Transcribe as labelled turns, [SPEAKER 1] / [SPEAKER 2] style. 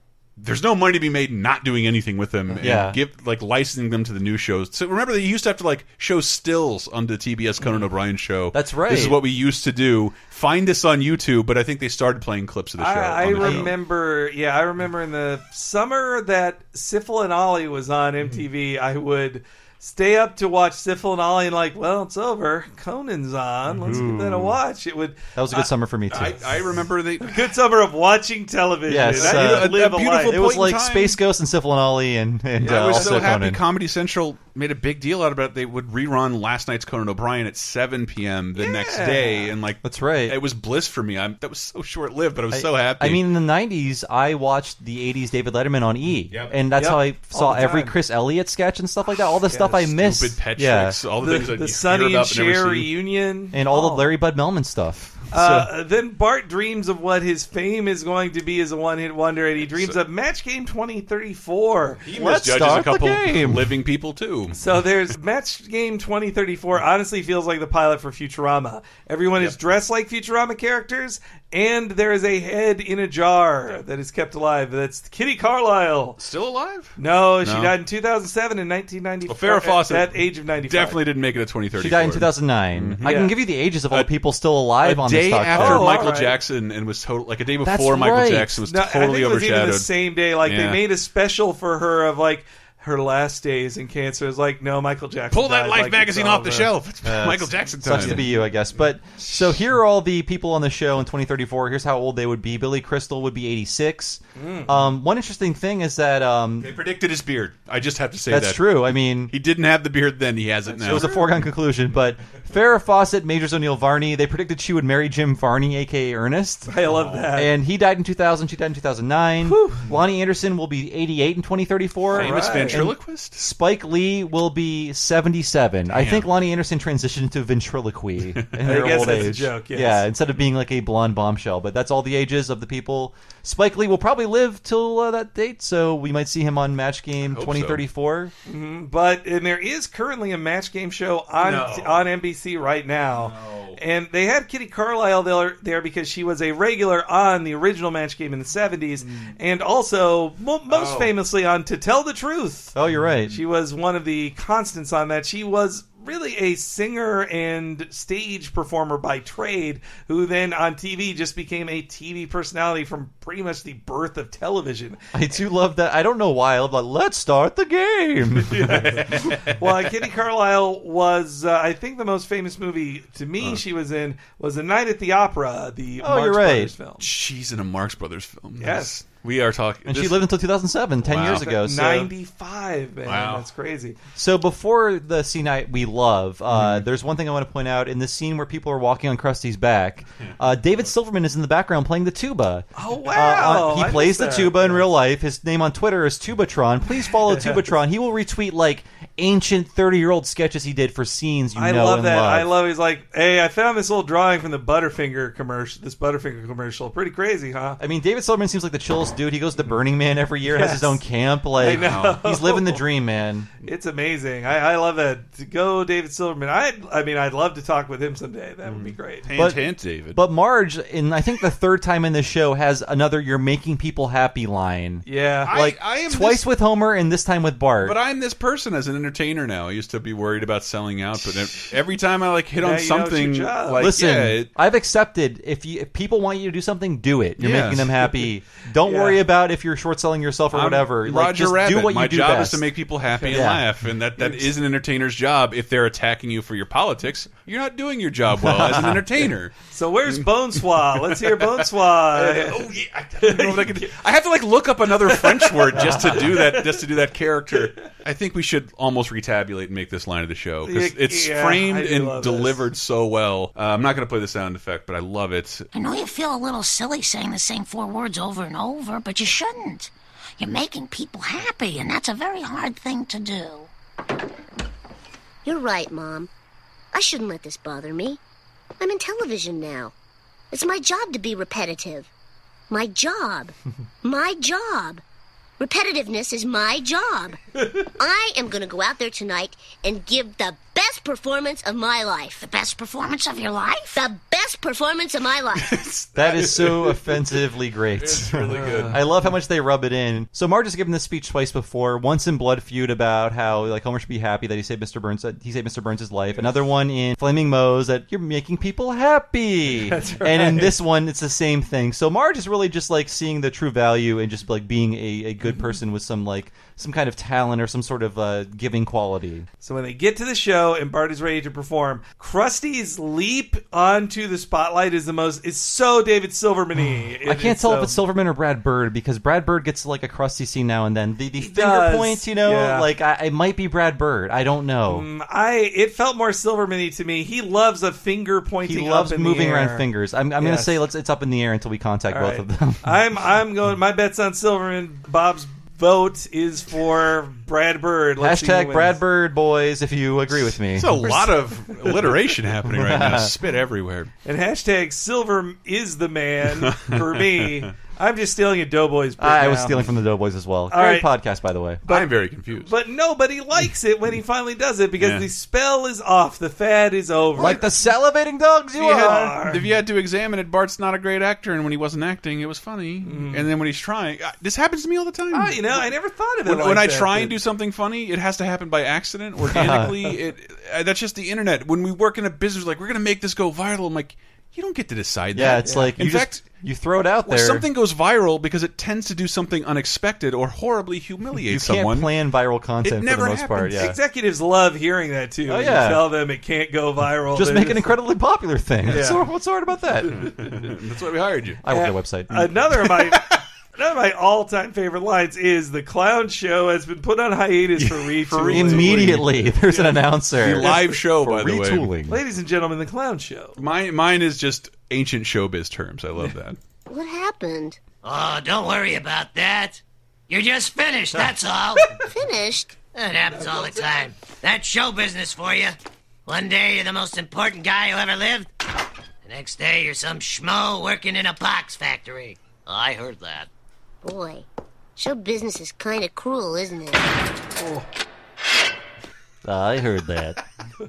[SPEAKER 1] there's no money to be made not doing anything with them. and
[SPEAKER 2] Yeah.
[SPEAKER 1] give like licensing them to the new shows. So remember, they used to have to like show stills on the TBS Conan O'Brien show. That's
[SPEAKER 2] right.
[SPEAKER 1] This is what we used to do. Find this on YouTube, but I think they started playing clips of the show.
[SPEAKER 3] I, I
[SPEAKER 1] on the show.
[SPEAKER 3] remember, yeah, I remember in the summer that Syphil and Ollie was on
[SPEAKER 1] Mm-hmm.
[SPEAKER 3] MTV, I would stay up to watch Syphil and Ollie and like, well, it's over. Conan's on. Let's give
[SPEAKER 1] Mm-hmm.
[SPEAKER 3] that a watch. It would.
[SPEAKER 2] That was a good summer for me too.
[SPEAKER 1] I, I remember the
[SPEAKER 3] good summer of watching television.
[SPEAKER 2] Yes,
[SPEAKER 3] I
[SPEAKER 2] uh,
[SPEAKER 3] didn't live a life.
[SPEAKER 2] It was like Space Ghost and Syphil and Ollie and and
[SPEAKER 1] Yeah,
[SPEAKER 2] uh,
[SPEAKER 1] I was
[SPEAKER 2] also
[SPEAKER 1] so happy
[SPEAKER 2] Conan.
[SPEAKER 1] Comedy Central made a big deal out about it. They would rerun last night's Conan O'Brien at 7 p.m. the next day, and like
[SPEAKER 2] that's right.
[SPEAKER 1] It was bliss for me. I'm, that was so short lived, but I was
[SPEAKER 2] I-
[SPEAKER 1] so happy.
[SPEAKER 2] I mean, in the '90s, I watched the '80s David Letterman on E,
[SPEAKER 1] Yep.
[SPEAKER 2] and that's
[SPEAKER 1] Yep.
[SPEAKER 2] how I
[SPEAKER 1] All
[SPEAKER 2] saw
[SPEAKER 1] the
[SPEAKER 2] every
[SPEAKER 1] time.
[SPEAKER 2] Chris Elliott sketch and stuff like that. All the stuff I missed.
[SPEAKER 1] stupid pet
[SPEAKER 2] yeah.
[SPEAKER 1] tricks, all the,
[SPEAKER 3] The-
[SPEAKER 1] things that
[SPEAKER 3] the
[SPEAKER 1] you
[SPEAKER 3] Sonny
[SPEAKER 1] hear about
[SPEAKER 3] and
[SPEAKER 1] never
[SPEAKER 3] Cher
[SPEAKER 1] see.
[SPEAKER 3] reunion.
[SPEAKER 2] and all
[SPEAKER 3] Oh.
[SPEAKER 2] the Larry Bud Melman stuff.
[SPEAKER 3] Uh, then Bart dreams of what his fame is going to be as a one hit wonder, and he dreams of Match Game 2034.
[SPEAKER 1] He misjudges a couple living people too.
[SPEAKER 3] So there's Match Game 2034 honestly feels like the pilot for Futurama. Everyone is dressed like Futurama characters, and there is a head in a jar that is kept alive. That's Kitty Carlisle.
[SPEAKER 1] Still alive?
[SPEAKER 3] No, she
[SPEAKER 1] No.
[SPEAKER 3] died in 2007 and 1994.
[SPEAKER 1] Well, Farrah Fawcett
[SPEAKER 3] At the age of 95.
[SPEAKER 1] definitely didn't make it at 2034.
[SPEAKER 2] she died in 2009. I
[SPEAKER 1] Mm-hmm. Yeah.
[SPEAKER 2] can give you the ages of all the people still alive
[SPEAKER 1] a
[SPEAKER 2] on
[SPEAKER 1] day
[SPEAKER 2] this talk show.
[SPEAKER 1] after Michael Jackson and was total like a day before Michael Jackson was
[SPEAKER 3] No, I think
[SPEAKER 1] totally
[SPEAKER 3] it was
[SPEAKER 1] overshadowed.
[SPEAKER 3] Even the same day, like
[SPEAKER 1] Yeah.
[SPEAKER 3] they made a special for her of like her last days in cancer. It's like no, Michael Jackson.
[SPEAKER 1] Pull that
[SPEAKER 3] died,
[SPEAKER 1] Life
[SPEAKER 3] like, it's
[SPEAKER 1] magazine off the
[SPEAKER 3] over.
[SPEAKER 1] shelf. It's
[SPEAKER 2] Yeah,
[SPEAKER 1] Michael
[SPEAKER 2] it's-
[SPEAKER 1] Jackson
[SPEAKER 2] Sucks
[SPEAKER 1] time.
[SPEAKER 2] to be you, I guess. But so here are all the people on the show in 2034. Here's how old they would be. Billy Crystal would be 86.
[SPEAKER 1] Mm.
[SPEAKER 2] Um, one interesting thing is that um,
[SPEAKER 1] They predicted his beard. I just have to say
[SPEAKER 2] That's
[SPEAKER 1] that.
[SPEAKER 2] true. I mean,
[SPEAKER 1] he didn't have the beard then. He has it now.
[SPEAKER 2] It was a foregone conclusion, but Farrah Fawcett, Majors O'Neill Varney, they predicted she would marry Jim Varney, aka Ernest.
[SPEAKER 3] I love that.
[SPEAKER 2] And he died in 2000. She died in 2009. Lonnie Anderson will be 88 in 2034.
[SPEAKER 1] Famous Right. ventriloquist?
[SPEAKER 2] And Spike Lee will be 77. I think Lonnie Anderson transitioned to ventriloquy in
[SPEAKER 3] I
[SPEAKER 2] her
[SPEAKER 3] guess
[SPEAKER 2] old
[SPEAKER 3] that's a
[SPEAKER 2] age.
[SPEAKER 3] joke, yes.
[SPEAKER 2] Yeah, instead of being like a blonde bombshell. But that's all the ages of the people. Spike Lee will probably live till uh, that date, so we might see him on Match Game
[SPEAKER 3] so.
[SPEAKER 2] 2034.
[SPEAKER 3] Mhm. But and there is currently a match game show on
[SPEAKER 2] No.
[SPEAKER 3] on NBC right now, and they had Kitty Carlisle there there because she was a regular on the original match game in the seventies, and also mo- most
[SPEAKER 2] Mm. Oh.
[SPEAKER 3] famously on To Tell the Truth.
[SPEAKER 2] Oh, you're right.
[SPEAKER 3] She was one of the constants on that. She was really a singer and stage performer by trade who then on TV just became a TV personality from pretty much the birth of television.
[SPEAKER 2] I do love that. I don't know why. I love that. Let's start the game.
[SPEAKER 3] well, uh, Kitty Carlisle was, uh, I think, the most famous movie to me she was in was A Night at the Opera, the
[SPEAKER 2] Oh,
[SPEAKER 3] Marx
[SPEAKER 2] you're right.
[SPEAKER 3] Brothers film.
[SPEAKER 1] She's in a Marx Brothers film.
[SPEAKER 3] Yes.
[SPEAKER 1] We are talking.
[SPEAKER 2] And she
[SPEAKER 1] this-
[SPEAKER 2] lived until 2007, 10 years ago. So.
[SPEAKER 3] 95, man.
[SPEAKER 2] Wow.
[SPEAKER 3] That's crazy.
[SPEAKER 2] So before the scene I, we love,
[SPEAKER 3] Mm-hmm.
[SPEAKER 2] uh, there's one thing I want to point out in this scene where people are walking on Krusty's back. Uh, David Silverman is in the background playing the tuba.
[SPEAKER 3] Oh wow!
[SPEAKER 2] Uh, he
[SPEAKER 3] I
[SPEAKER 2] plays
[SPEAKER 3] missed
[SPEAKER 2] the
[SPEAKER 3] that.
[SPEAKER 2] tuba in real life. His name on Twitter is Tubatron. Please follow Tubatron. He will retweet like ancient 30 year old sketches he did for scenes you
[SPEAKER 3] I
[SPEAKER 2] know
[SPEAKER 3] love
[SPEAKER 2] and
[SPEAKER 3] that.
[SPEAKER 2] love.
[SPEAKER 3] I love. He's like, hey, I found this little drawing from the Butterfinger commercial. This Butterfinger commercial, pretty crazy, huh?
[SPEAKER 2] I mean, David Silverman seems like the chillest dude. He goes to Burning Man every year, has his
[SPEAKER 3] Yes.
[SPEAKER 2] own camp. Like
[SPEAKER 3] know.
[SPEAKER 2] he's living the dream, man.
[SPEAKER 3] It's amazing. I, I love that. Go, David Silverman. I, I mean, I'd love to talk with him someday. That would be
[SPEAKER 2] Mm.
[SPEAKER 3] great.
[SPEAKER 2] But Marge, in I think the third time in this show, has another "You're making people happy" line.
[SPEAKER 3] Yeah,
[SPEAKER 2] like
[SPEAKER 1] I am
[SPEAKER 2] twice
[SPEAKER 1] this-
[SPEAKER 2] with Homer and this time with Bart.
[SPEAKER 1] But I'm this person as an entertainer now. I used to be worried about selling out, but ev- every time I like hit
[SPEAKER 2] Now
[SPEAKER 1] on
[SPEAKER 2] you know it's your
[SPEAKER 1] something,
[SPEAKER 2] job.
[SPEAKER 1] like
[SPEAKER 2] Listen,
[SPEAKER 1] yeah, it-
[SPEAKER 2] I've accepted if you if people want you to do something, do it. You're
[SPEAKER 1] Yes.
[SPEAKER 2] making them happy. Don't
[SPEAKER 1] Yeah.
[SPEAKER 2] worry about if you're short selling yourself or
[SPEAKER 1] I'm
[SPEAKER 2] whatever. like,
[SPEAKER 1] Roger
[SPEAKER 2] just
[SPEAKER 1] Rabbit.
[SPEAKER 2] do what
[SPEAKER 1] My
[SPEAKER 2] you do
[SPEAKER 1] job
[SPEAKER 2] best.
[SPEAKER 1] is to make people happy and
[SPEAKER 2] Yeah.
[SPEAKER 1] laugh, and that that is an entertainer's job. If they're attacking you for your politics, you're not doing your job well as an entertainer.
[SPEAKER 3] So where's Boneswa? Let's hear Boneswa.
[SPEAKER 1] oh yeah, I, don't know if I, could- I have to like look up another French word just to do that. Just to do that character. I think we should almost retabulate and make this line of the show because
[SPEAKER 3] Yeah,
[SPEAKER 1] it's
[SPEAKER 3] yeah,
[SPEAKER 1] framed
[SPEAKER 3] I do
[SPEAKER 1] and
[SPEAKER 3] love this.
[SPEAKER 1] delivered so well. Uh, I'm not going to play the sound effect, but I love it.
[SPEAKER 4] I know you feel a little silly saying the same four words over and over, but you shouldn't. You're making people happy, and that's a very hard thing to do.
[SPEAKER 5] You're right, Mom. I shouldn't let this bother me. I'm in television now. It's my job to be repetitive. My job. my job. Repetitiveness is my job. I am going to go out there tonight and give the best performance of my life. The best performance of your life? The best performance of my life.
[SPEAKER 2] That is so offensively great. It's really good. I love how much they rub it in. So Marge has given this speech twice before. Once in Blood Feud about how like Homer should be happy that he saved Mr. Burns, that he saved Mr. Burns' life. Another one in Flaming Moe's that you're making people happy.
[SPEAKER 3] That's
[SPEAKER 2] And in
[SPEAKER 3] right.
[SPEAKER 2] this one, it's the same thing. So Marge is really just like seeing the true value and just like being a, a good person with some like some kind of talent or some sort of uh, giving quality.
[SPEAKER 3] So when they get to the show and Bart is ready to perform, Krusty's leap onto the spotlight is the most is so David Silverman-y.
[SPEAKER 2] I
[SPEAKER 3] It
[SPEAKER 2] can't
[SPEAKER 3] is
[SPEAKER 2] tell
[SPEAKER 3] so-
[SPEAKER 2] if it's Silverman or Brad Bird because Brad Bird gets like a crusty scene now and then. The, the finger
[SPEAKER 3] does,
[SPEAKER 2] points, you know,
[SPEAKER 3] yeah.
[SPEAKER 2] like I, it might be Brad Bird. I don't know.
[SPEAKER 3] Mm, I it felt more Silverman-y to me. He loves a finger pointing.
[SPEAKER 2] he loves
[SPEAKER 3] up in
[SPEAKER 2] moving
[SPEAKER 3] the air.
[SPEAKER 2] around fingers. I'm, I'm going to
[SPEAKER 3] Yes.
[SPEAKER 2] say let's it's up in the air until we contact
[SPEAKER 3] All
[SPEAKER 2] both
[SPEAKER 3] right.
[SPEAKER 2] of them.
[SPEAKER 3] I'm I'm going. My bet's on Silverman. Bob's vote is for Brad Bird. Let's see who
[SPEAKER 2] Hashtag
[SPEAKER 3] wins.
[SPEAKER 2] Brad Bird boys, if you agree with me.
[SPEAKER 1] There's a lot of alliteration happening right now. Spit everywhere.
[SPEAKER 3] and hashtag Silver is the man for me. I'm just stealing a Doughboys. bit
[SPEAKER 2] I, I was
[SPEAKER 3] now.
[SPEAKER 2] stealing from the Doughboys as well.
[SPEAKER 3] All
[SPEAKER 2] Great
[SPEAKER 3] right.
[SPEAKER 2] podcast, by the way.
[SPEAKER 1] I'm very confused.
[SPEAKER 3] But nobody likes it when he finally does it because
[SPEAKER 2] Yeah.
[SPEAKER 3] the spell is off. The fad is over.
[SPEAKER 2] Like the salivating dogs
[SPEAKER 1] If you,
[SPEAKER 3] uh,
[SPEAKER 1] had, if you had to examine it, Bart's not a great actor, and when he wasn't acting, it was funny. And then when he's trying, I- this happens to me all the time.
[SPEAKER 3] Oh, Mm-hmm. you know, I never thought of it
[SPEAKER 1] When,
[SPEAKER 3] like
[SPEAKER 1] when I
[SPEAKER 3] that,
[SPEAKER 1] try
[SPEAKER 3] but-
[SPEAKER 1] and do something funny, it has to happen by accident, organically. it uh, that's just the internet. When we work in a business, like we're going to make this go viral. I'm like, you don't get to decide that.
[SPEAKER 2] Yeah, it's like
[SPEAKER 1] in
[SPEAKER 2] you
[SPEAKER 1] fact,
[SPEAKER 2] just, you throw it out
[SPEAKER 1] well,
[SPEAKER 2] there.
[SPEAKER 1] something goes viral because it tends to do something unexpected or horribly humiliate
[SPEAKER 2] you
[SPEAKER 1] someone.
[SPEAKER 2] can't plan viral content for the most part. Yeah.
[SPEAKER 3] Executives love hearing that too.
[SPEAKER 2] Oh,
[SPEAKER 3] When
[SPEAKER 2] yeah.
[SPEAKER 3] You tell them it can't go viral.
[SPEAKER 2] Just
[SPEAKER 3] they're
[SPEAKER 2] make an incredibly popular thing.
[SPEAKER 3] Yeah.
[SPEAKER 2] So what's hard about that?
[SPEAKER 1] That's why we hired you.
[SPEAKER 2] I work at a
[SPEAKER 3] Uh,
[SPEAKER 2] website.
[SPEAKER 3] Another of my another of my all time favorite lines is the clown show has been put on hiatus for retooling.
[SPEAKER 2] Immediately, there's an announcer.
[SPEAKER 1] The live show,
[SPEAKER 2] for
[SPEAKER 1] by the way.
[SPEAKER 2] retooling.
[SPEAKER 3] Ladies and gentlemen, the clown show.
[SPEAKER 1] Mine, mine is just ancient showbiz terms. I love that.
[SPEAKER 5] what happened?
[SPEAKER 6] Oh, don't worry about that. You're just finished, that's all.
[SPEAKER 5] Finished?
[SPEAKER 6] That happens all the time. That's show business for you. One day you're the most important guy who ever lived. The next day you're some schmo working in a box factory. I heard that.
[SPEAKER 5] Boy, show business is kind of cruel, isn't it?
[SPEAKER 2] I heard that.